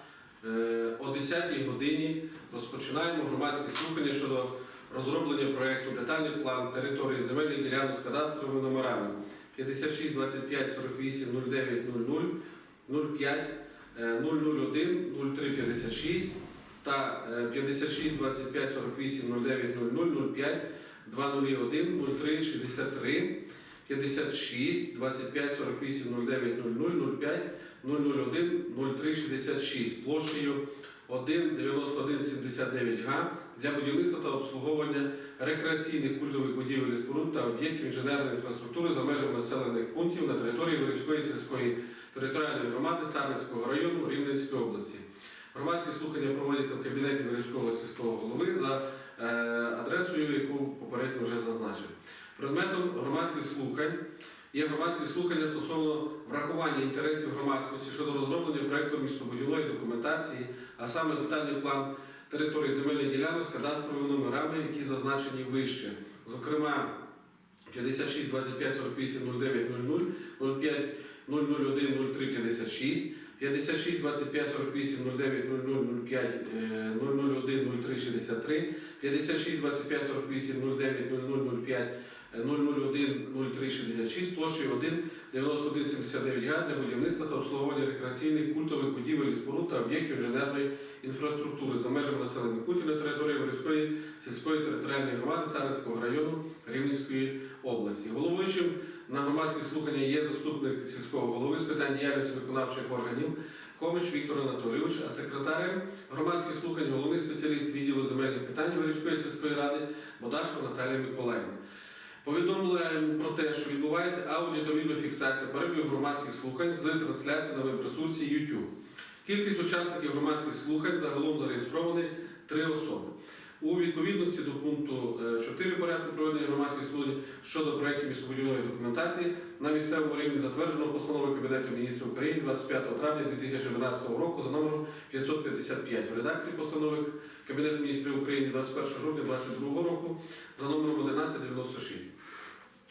е, о 10-й годині розпочинаємо громадське слухання щодо розроблення проєкту детальний план території земельних ділянок з кадастровими номерами 56 25 48 09 00 05 е, 001 03 56 та е, 56 25 48 09 00 05 201 03 63 56 25 48 09 00 05 001 03 66 площею 1 91 79 га для будівництва та обслуговування рекреаційних культових будівель і споруд та об'єктів інженерної інфраструктури за межами населених пунктів на території Вирівської сільської територіальної громади Сарненського району Рівненської області. Громадські слухання проводяться в кабінеті Вирівського сільського голови за адресою, яку попередньо вже зазначив. Предметом громадських слухань є громадські слухання стосовно врахування інтересів громадськості щодо розроблення проєкту містобудівної документації, а саме детальний план території земельних ділянок з кадастровими номерами, які зазначені вище. Зокрема, 56 25 48 09 00 05 001 03 56 56 25 48 09 00 05 е, 001 03 63 56 25 48 09 00 05 001 03 66 площею 1 91 79 га для будівництва та обслуговування рекреаційних культових будівель і споруд та об'єктів інженерної інфраструктури за межами населених пунктів на території Ворівської сільської територіальної громади Сарненського району Рівненської області. Головуючим на громадські слухання є заступник сільського голови з питань діяльності виконавчих органів Хомич Віктор Анатолійович, а секретарем громадських слухань головний спеціаліст відділу земельних питань Ворівської сільської ради Бодашко Наталія Миколаївна. Повідомляємо про те, що відбувається аудіо та відеофіксація перебігу громадських слухань з трансляцією на веб-ресурсі YouTube. Кількість учасників громадських слухань загалом зареєстрованих три особи. У відповідності до пункту е, 4 порядку проведення громадських слухань щодо проєктів містобудівної документації на місцевому рівні затверджено постановою Кабінету міністрів України 25 травня 2011 року за номером 555 в редакції постанови Кабінету міністрів України 21 жовтня 2022 року за номером 1196.